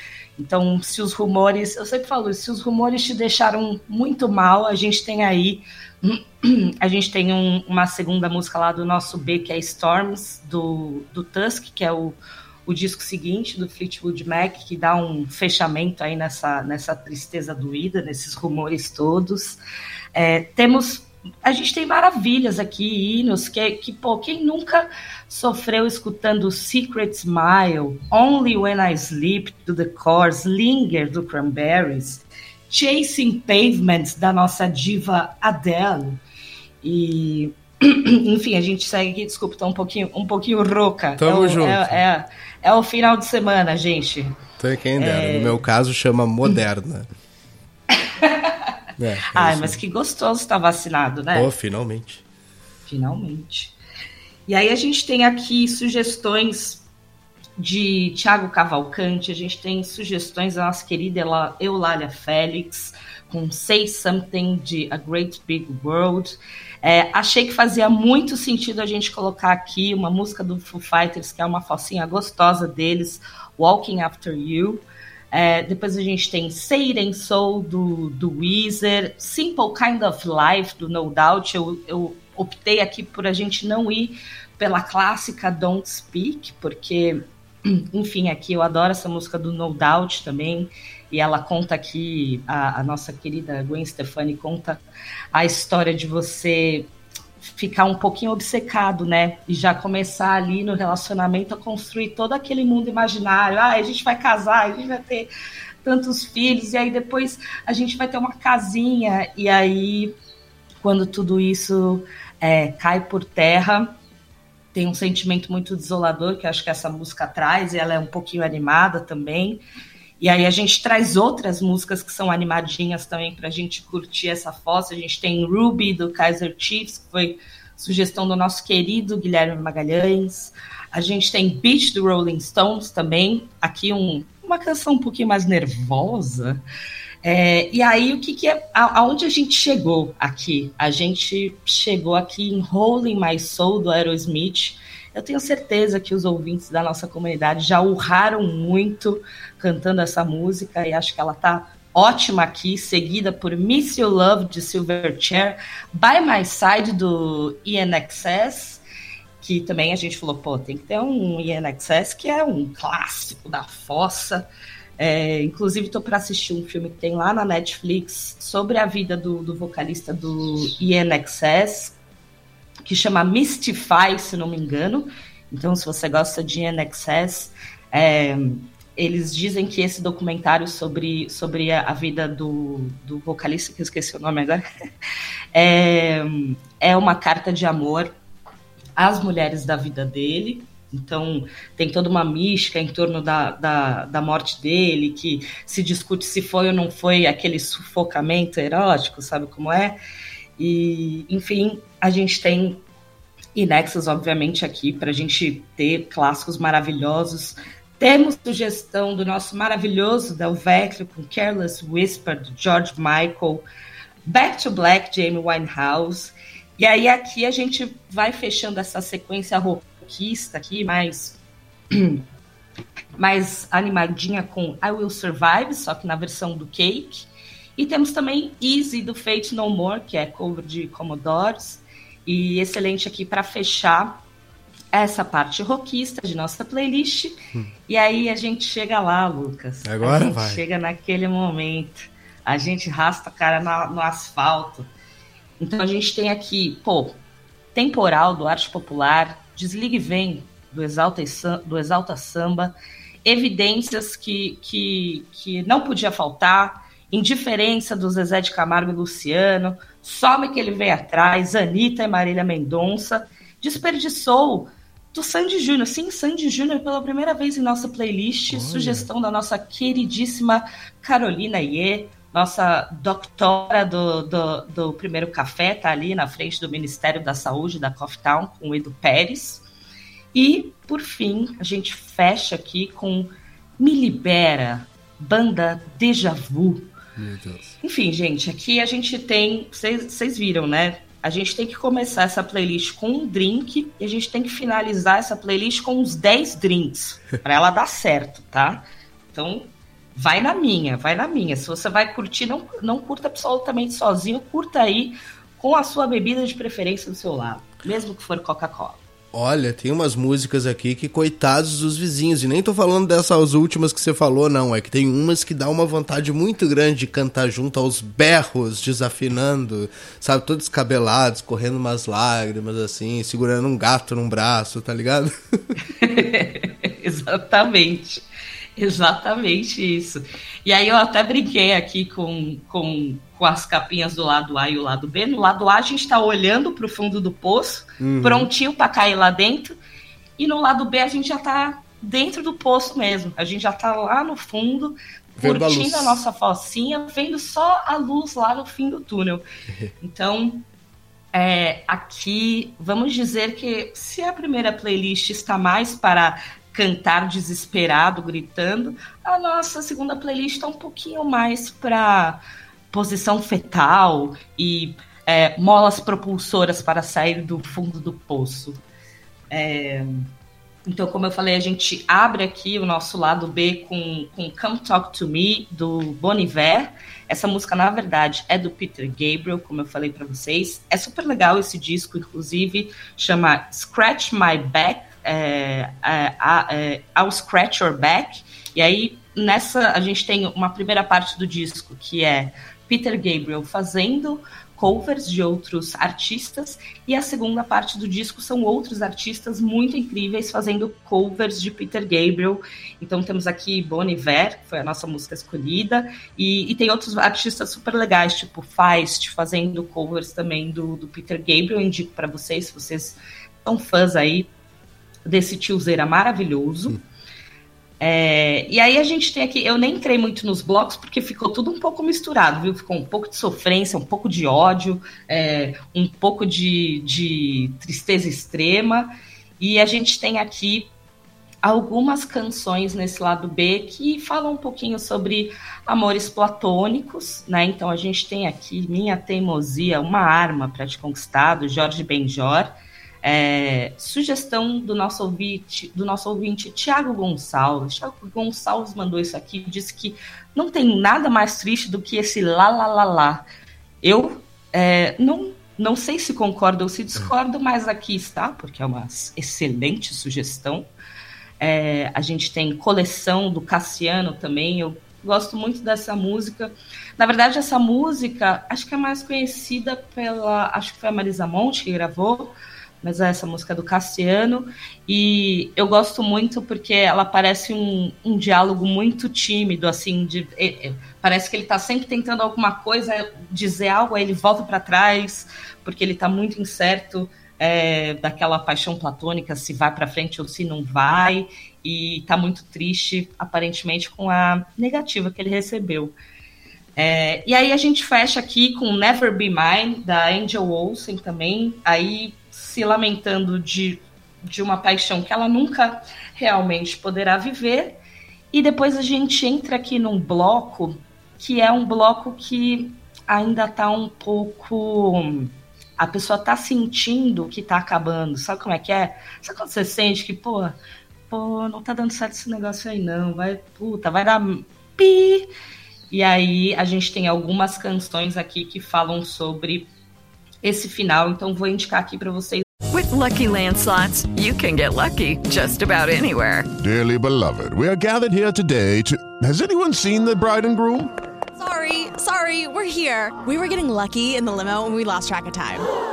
Então, se os rumores, eu sempre falo, isso, se os rumores te deixaram muito mal, a gente tem aí a gente tem um- uma segunda música lá do nosso B, que é Storms, do, do Tusk, que é o, o disco seguinte do Fleetwood Mac, que dá um fechamento aí nessa, nessa tristeza doída, nesses rumores todos. É, temos. A gente tem maravilhas aqui, hinos, que, que pô, quem nunca sofreu escutando Secret Smile, Only When I Sleep, do The Course, Linger, do Cranberries, Chasing Pavements, da nossa diva Adele. E, enfim, a gente segue aqui, desculpa, tô um pouquinho, um pouquinho rouca. Tamo é o, junto. É, é, é o final de semana, gente. Então, quem dera. É. No meu caso, chama Moderna. é, é Ai, isso. mas que gostoso estar vacinado, né? Oh, finalmente. Finalmente. E aí a gente tem aqui sugestões de Tiago Cavalcante, a gente tem sugestões da nossa querida Eulália Félix, com Say Something de A Great Big World. É, achei que fazia muito sentido a gente colocar aqui uma música do Foo Fighters, que é uma focinha gostosa deles, Walking After You. É, depois a gente tem It Soul do, do Weezer, Simple Kind of Life do No Doubt. Eu, eu optei aqui por a gente não ir pela clássica Don't Speak, porque, enfim, aqui eu adoro essa música do No Doubt também, e ela conta aqui, a, a nossa querida Gwen Stefani conta a história de você ficar um pouquinho obcecado, né? E já começar ali no relacionamento a construir todo aquele mundo imaginário. Ah, a gente vai casar, a gente vai ter tantos filhos, e aí depois a gente vai ter uma casinha, e aí quando tudo isso é, cai por terra, tem um sentimento muito desolador que acho que essa música traz, e ela é um pouquinho animada também. E aí a gente traz outras músicas que são animadinhas também para a gente curtir essa fossa. A gente tem Ruby do Kaiser Chiefs, que foi sugestão do nosso querido Guilherme Magalhães. A gente tem Beach do Rolling Stones também, aqui um, uma canção um pouquinho mais nervosa. É, e aí, o que, que é. A, aonde a gente chegou aqui? A gente chegou aqui em Rolling My Soul do Aerosmith. Eu tenho certeza que os ouvintes da nossa comunidade já urraram muito cantando essa música e acho que ela tá ótima aqui, seguida por Miss You Love de Silverchair, By My Side do INXS, que também a gente falou, pô, tem que ter um INXS que é um clássico da fossa. É, inclusive, estou para assistir um filme que tem lá na Netflix sobre a vida do, do vocalista do INXS, que chama Mystify, se não me engano. Então, se você gosta de NXS, é, eles dizem que esse documentário sobre, sobre a, vida do, do vocalista, que eu esqueci o nome agora, é, é uma carta de amor às mulheres da vida dele. Então, tem toda uma mística em torno da, da, da morte dele, que se discute se foi ou não foi aquele sufocamento erótico, sabe como é? E, enfim, a gente tem Inexus, obviamente, aqui para a gente ter clássicos maravilhosos. Temos sugestão do nosso maravilhoso Del Vecchio com Careless Whisper, do George Michael, Back to Black, Jamie Winehouse. E aí aqui a gente vai fechando essa sequência rockista aqui, mais, mais animadinha com I Will Survive, só que na versão do Cake. E temos também Easy do Fate No More, que é cover de Commodores. E excelente aqui para fechar essa parte rockista de nossa playlist. Hum. E aí a gente chega lá, Lucas. Agora a gente vai. chega naquele momento. A gente raspa a cara na, no asfalto. Então a gente tem aqui, pô, temporal do arte popular, desligue vem do Exalta, do Exalta Samba, evidências que, que, que não podia faltar Indiferença do Zezé de Camargo e Luciano, Some que ele veio atrás, Anitta e Marília Mendonça, desperdiçou do Sandy Júnior. Sim, Sandy Júnior pela primeira vez em nossa playlist, Olha. sugestão da nossa queridíssima Carolina Iê, nossa doctora do, do, do, Primeiro Café, tá ali na frente do Ministério da Saúde da Coffee Town, com o Edu Pérez. E, por fim, a gente fecha aqui com Me Libera, banda Deja Vu, meu Deus. Enfim, gente, aqui a gente tem. Vocês viram, né? A gente tem que começar essa playlist com um drink e a gente tem que finalizar essa playlist com uns 10 drinks para ela dar certo, tá? Então, vai na minha, vai na minha. Se você vai curtir, não, não curta absolutamente sozinho, curta aí com a sua bebida de preferência do seu lado, mesmo que for Coca-Cola. Olha, tem umas músicas aqui que coitados dos vizinhos. E nem tô falando dessas últimas que você falou, não. É que tem umas que dá uma vontade muito grande de cantar junto aos berros, desafinando, sabe? Todos descabelados, correndo umas lágrimas, assim, segurando um gato num braço, tá ligado? Exatamente. Exatamente isso. E aí eu até brinquei aqui com, com, com as capinhas do lado A e o lado B. No lado A a gente está olhando para o fundo do poço, uhum. prontinho para cair lá dentro. E no lado B a gente já está dentro do poço mesmo. A gente já está lá no fundo, vendo curtindo a, a, nossa focinha, vendo só a luz lá no fim do túnel. Então, é, aqui, vamos dizer que se a primeira playlist está mais para cantar desesperado, gritando. A nossa segunda playlist está um pouquinho mais para posição fetal e é, molas propulsoras para sair do fundo do poço. É, Então, como eu falei, a gente abre aqui o nosso lado B com, com Come Talk to Me, do Bon Iver. Essa música, na verdade, é do Peter Gabriel, como eu falei para vocês. É super legal esse disco, inclusive, chama Scratch My Back, é, é, é, I'll Scratch Your Back. E aí, nessa, a gente tem uma primeira parte do disco, que é Peter Gabriel fazendo covers de outros artistas, e a segunda parte do disco são outros artistas muito incríveis fazendo covers de Peter Gabriel. Então temos aqui Bon Iver, que foi a nossa música escolhida, e, e tem outros artistas super legais, tipo Feist, fazendo covers também do, do Peter Gabriel. Eu indico para vocês, se vocês são fãs aí desse tiozeira maravilhoso. É, e aí a gente tem aqui, eu nem entrei muito nos blocos porque ficou tudo um pouco misturado, viu? Ficou um pouco de sofrência, um pouco de ódio, é, um pouco de, de tristeza extrema. E a gente tem aqui algumas canções nesse lado B que falam um pouquinho sobre amores platônicos, né? Então a gente tem aqui Minha Teimosia, Uma Arma para Te Conquistar, do Jorge Benjor. É, sugestão do nosso ouvinte, do nosso ouvinte Tiago Gonçalves. Tiago Gonçalves mandou isso aqui, disse que não tem nada mais triste do que esse lá lá lá lá. Eu é, não não sei se concordo ou se discordo, mas aqui está, porque é uma excelente sugestão. É, a gente tem coleção do Cassiano também. Eu gosto muito dessa música. Na verdade, essa música acho que é mais conhecida pela. Acho que foi a Marisa Monte que gravou mas é essa música do Cassiano. E eu gosto muito porque ela parece um, um diálogo muito tímido, assim, de, parece que ele está sempre tentando alguma coisa, dizer algo, aí ele volta para trás, porque ele está muito incerto é, daquela paixão platônica, se vai para frente ou se não vai, e está muito triste, aparentemente, com a negativa que ele recebeu. É, e aí a gente fecha aqui com Never Be Mine, da Angel Olsen também. Aí se lamentando de, de uma paixão que ela nunca realmente poderá viver. E depois a gente entra aqui num bloco que é um bloco que ainda está um pouco. A pessoa está sentindo que está acabando. Sabe como é que é? Sabe quando você sente que, pô, pô, não tá dando certo esse negócio aí, não. Vai, puta, vai dar pi. E aí a gente tem algumas canções aqui que falam sobre esse final. Então vou indicar aqui para vocês With lucky landslots, you can get lucky just about anywhere. Dearly beloved, we are gathered here today to. Has anyone seen the bride and groom? Sorry, sorry, we're here. We were getting lucky in the limo and we lost track of time.